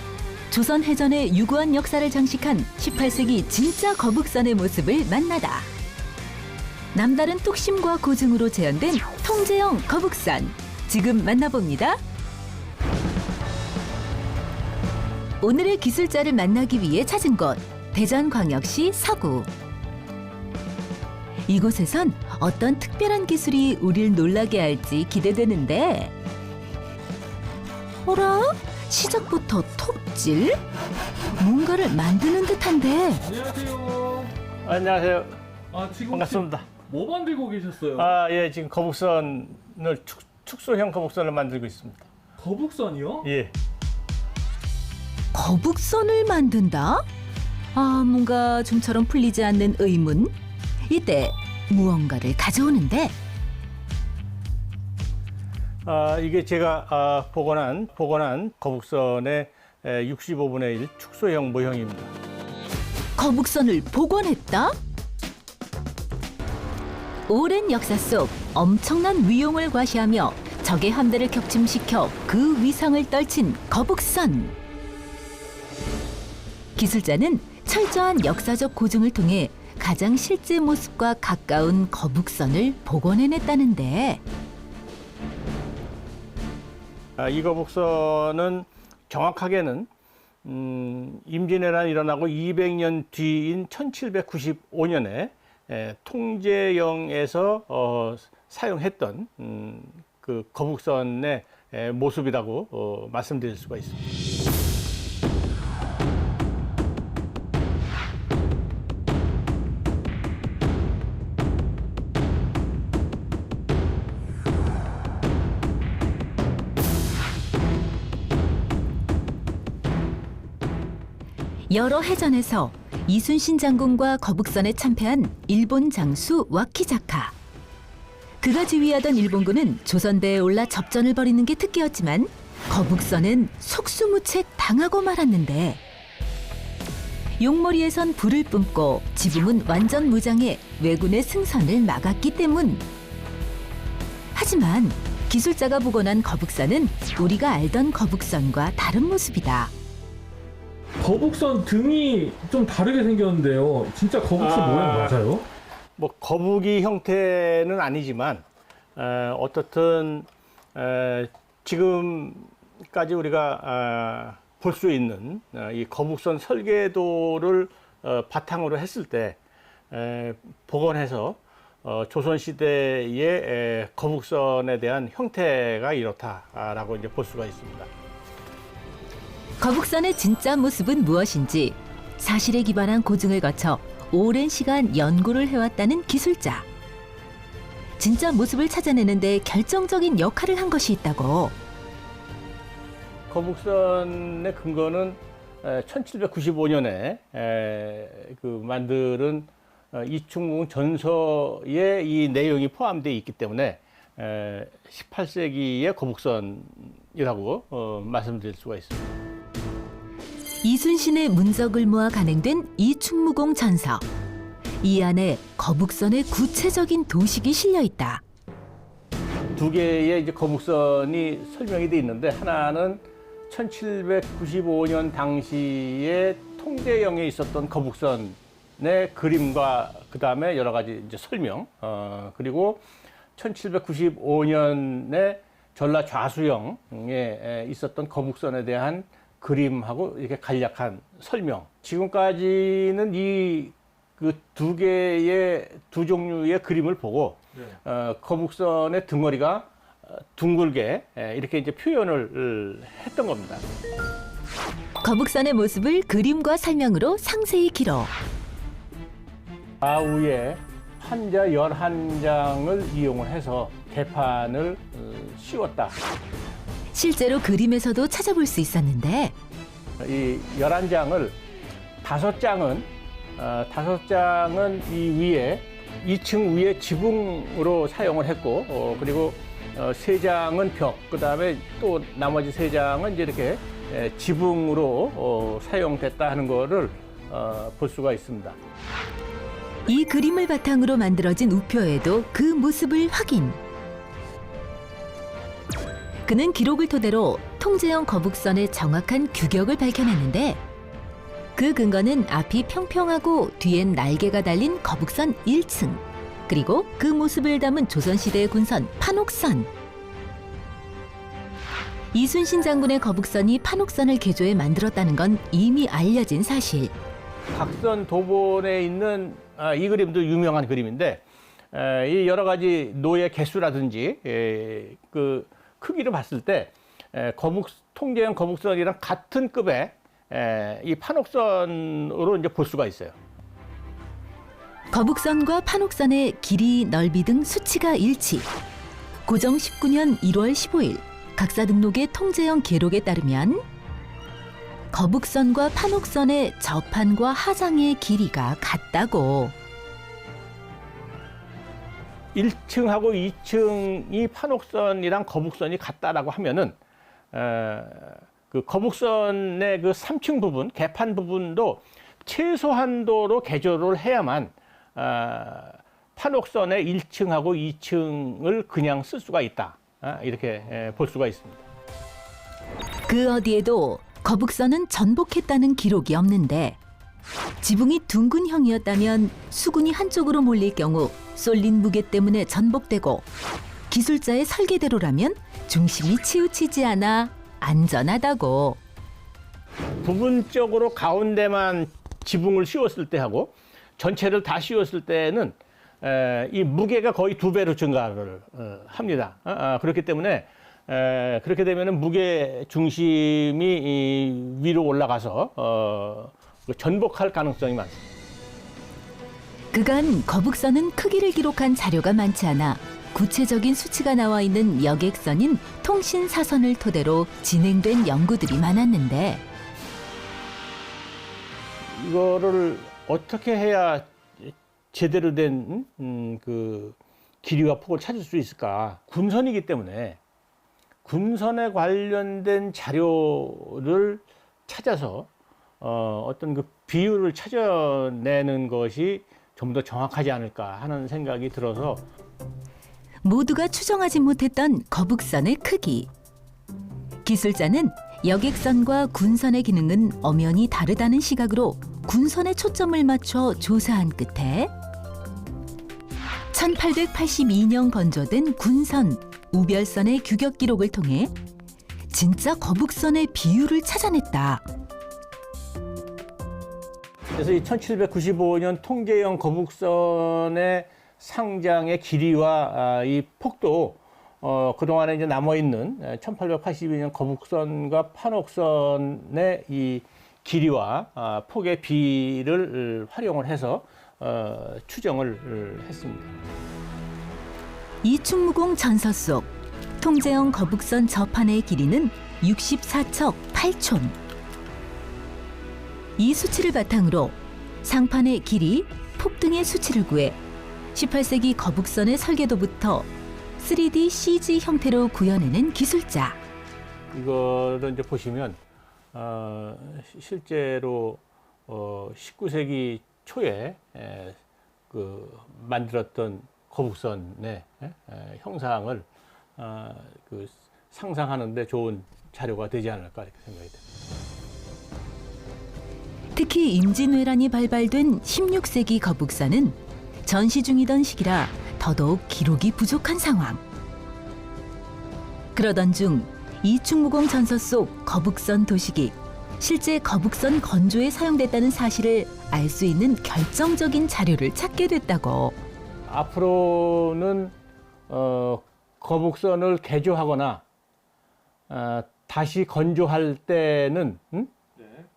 조선 해전의 유구한 역사를 장식한 18세기 진짜 거북선의 모습을 만나다. 남다른 뚝심과 고증으로 재현된 통제형 거북선. 지금 만나봅니다. 오늘의 기술자를 만나기 위해 찾은 곳 대전광역시 서구. 이곳에선 어떤 특별한 기술이 우릴 놀라게 할지 기대되는데. 어라? 시작부터 톱질? 뭔가를 만드는 듯한데. 안녕하세요. 안녕하세요. 아 지금 반갑습니다. 혹시 뭐 만들고 계셨어요? 아, 예, 지금 거북선을 축, 축소형 거북선을 만들고 있습니다. 거북선이요? 예. 거북선을 만든다? 아, 뭔가 좀처럼 풀리지 않는 의문. 이때 무언가를 가져오는데 아, 이게 제가 아, 복원한 복원한 거북선의 65분의 1 축소형 모형입니다. 거북선을 복원했다? 오랜 역사 속 엄청난 위용을 과시하며 적의 함대를 격침시켜 그 위상을 떨친 거북선. 기술자는 철저한 역사적 고증을 통해 가장 실제 모습과 가까운 거북선을 복원해냈다는데 아, 이 거북선은 정확하게는 음, 임진왜란이 일어나고 200년 뒤인 1795년에 에, 통제영에서 어, 사용했던 음, 그 거북선의 에, 모습이라고 어, 말씀드릴 수가 있습니다. 여러 해전에서 이순신 장군과 거북선에 참패한 일본 장수 와키자카. 그가 지휘하던 일본군은 조선대에 올라 접전을 벌이는 게 특기였지만 거북선은 속수무책 당하고 말았는데 용머리에선 불을 뿜고 지붕은 완전 무장해 왜군의 승선을 막았기 때문. 하지만 기술자가 복원한 거북선은 우리가 알던 거북선과 다른 모습이다. 거북선 등이 좀 다르게 생겼는데요. 진짜 거북선 아. 모양 맞아요? 뭐 거북이 형태는 아니지만 어, 어떻든 에, 지금까지 우리가 볼수 있는 어, 이 거북선 설계도를 어, 바탕으로 했을 때 에, 복원해서 어, 조선 시대의 에, 거북선에 대한 형태가 이렇다라고 이제 볼 수가 있습니다. 거북선의 진짜 모습은 무엇인지 사실에 기반한 고증을 거쳐 오랜 시간 연구를 해왔다는 기술자. 진짜 모습을 찾아내는데 결정적인 역할을 한 것이 있다고. 거북선의 근거는 1795년에 그 만드는 어, 이충무 전서에 이 내용이 포함되어 있기 때문에 18세기의 거북선이라고 어, 말씀드릴 수가 있습니다. 이순신의 문적을 모아 간행된 이충무공 전서. 이 안에 거북선의 구체적인 도식이 실려 있다. 두 개의 이제 거북선이 설명이 돼 있는데 하나는 1795년 당시에 통제영에 있었던 거북선의 그림과 그 다음에 여러 가지 이제 설명 어, 그리고 1795년에 전라 좌수영에 있었던 거북선에 대한 그림하고 이렇게 간략한 설명. 지금까지는 이 그 두 개의 두 종류의 그림을 보고 네. 어, 거북선의 등허리가 어, 둥글게 에, 이렇게 이제 표현을 했던 겁니다. 거북선의 모습을 그림과 설명으로 상세히 기록. 좌우에 판자 11장을 이용을 해서 개판을 어, 씌웠다. 실제로 그림에서도 찾아볼 수 있었는데 이 11장을 다섯 장은 어, 다섯 장은 이 위에 2층 위에 지붕으로 사용을 했고 어, 그리고 어, 세 장은 벽, 그 다음에 또 나머지 세 장은 이제 이렇게 에, 지붕으로 어, 사용됐다 하는 거를 어, 볼 수가 있습니다. 이 그림을 바탕으로 만들어진 우표에도 그 모습을 확인. 그는 기록을 토대로 통제형 거북선의 정확한 규격을 밝혀냈는데 그 근거는 앞이 평평하고 뒤엔 날개가 달린 거북선 1층 그리고 그 모습을 담은 조선시대의 군선 판옥선. 이순신 장군의 거북선이 판옥선을 개조해 만들었다는 건 이미 알려진 사실. 각선 도본에 있는 아, 이 그림도 유명한 그림인데 에, 이 여러 가지 노예 개수라든지 에, 그 크기를 봤을 때 에, 거북 통제형 거북선이랑 같은 급의 에, 이 판옥선으로 이제 볼 수가 있어요. 거북선과 판옥선의 길이, 넓이 등 수치가 일치. 고정 19년 1월 15일 각사 등록의 통제형 기록에 따르면 거북선과 판옥선의 저판과 하장의 길이가 같다고. 1층하고 2층이 판옥선이랑 거북선이 같다라고 하면은 에, 그 거북선의 그 3층 부분, 개판 부분도 최소한도로 개조를 해야만 아, 판옥선의 1층하고 2층을 그냥 쓸 수가 있다. 아, 이렇게 에, 볼 수가 있습니다. 그 어디에도 거북선은 전복했다는 기록이 없는데 지붕이 둥근형이었다면 수군이 한쪽으로 몰릴 경우 쏠린 무게 때문에 전복되고 기술자의 설계대로라면 중심이 치우치지 않아 안전하다고. 부분적으로 가운데만 지붕을 씌웠을 때 하고 전체를 다 씌웠을 때는 에, 이 무게가 거의 두 배로 증가를 어, 합니다. 아, 아, 그렇기 때문에 에, 그렇게 되면은 무게 중심이 이 위로 올라가서 어, 그 전복할 가능성이 많습니다. 그간 거북선은 크기를 기록한 자료가 많지 않아 구체적인 수치가 나와 있는 여객선인 통신사선을 토대로 진행된 연구들이 많았는데 이거를 어떻게 해야 제대로 된 음, 그 길이와 폭을 찾을 수 있을까? 군선이기 때문에 군선에 관련된 자료를 찾아서 어, 어떤 그 비율을 찾아내는 것이 좀 더 정확하지 않을까 하는 생각이 들어서 모두가 추정하지 못했던 거북선의 크기. 기술자는 여객선과 군선의 기능은 엄연히 다르다는 시각으로 군선에 초점을 맞춰 조사한 끝에 1882년 건조된 군선 우별선의 규격 기록을 통해 진짜 거북선의 비율을 찾아냈다. 그래서 이 1795년 통계형 거북선의 상장의 길이와 아, 이 폭도 어, 그동안에 이제 남아있는 1882년 거북선과 판옥선의 이 길이와 아, 폭의 비를 활용을 해서 어, 추정을 했습니다. 이충무공 전서 속 통제형 거북선 저판의 길이는 64척 8촌. 이 수치를 바탕으로 상판의 길이, 폭 등의 수치를 구해 18세기 거북선의 설계도부터 3D CG 형태로 구현해낸 기술자. 이거를 이제 보시면 어, 시- 실제로 어, 19세기 초에 에, 그 만들었던 거북선의 에, 에, 형상을 어, 그 상상하는데 좋은 자료가 되지 않을까 이렇게 생각이 됩니다. 특히 임진왜란이 발발된 16세기 거북선은 전시 중이던 시기라 더더욱 기록이 부족한 상황. 그러던 중 이충무공 전서 속 거북선 도식이 실제 거북선 건조에 사용됐다는 사실을 알 수 있는 결정적인 자료를 찾게 됐다고. 앞으로는 어, 거북선을 개조하거나 어, 다시 건조할 때는 음?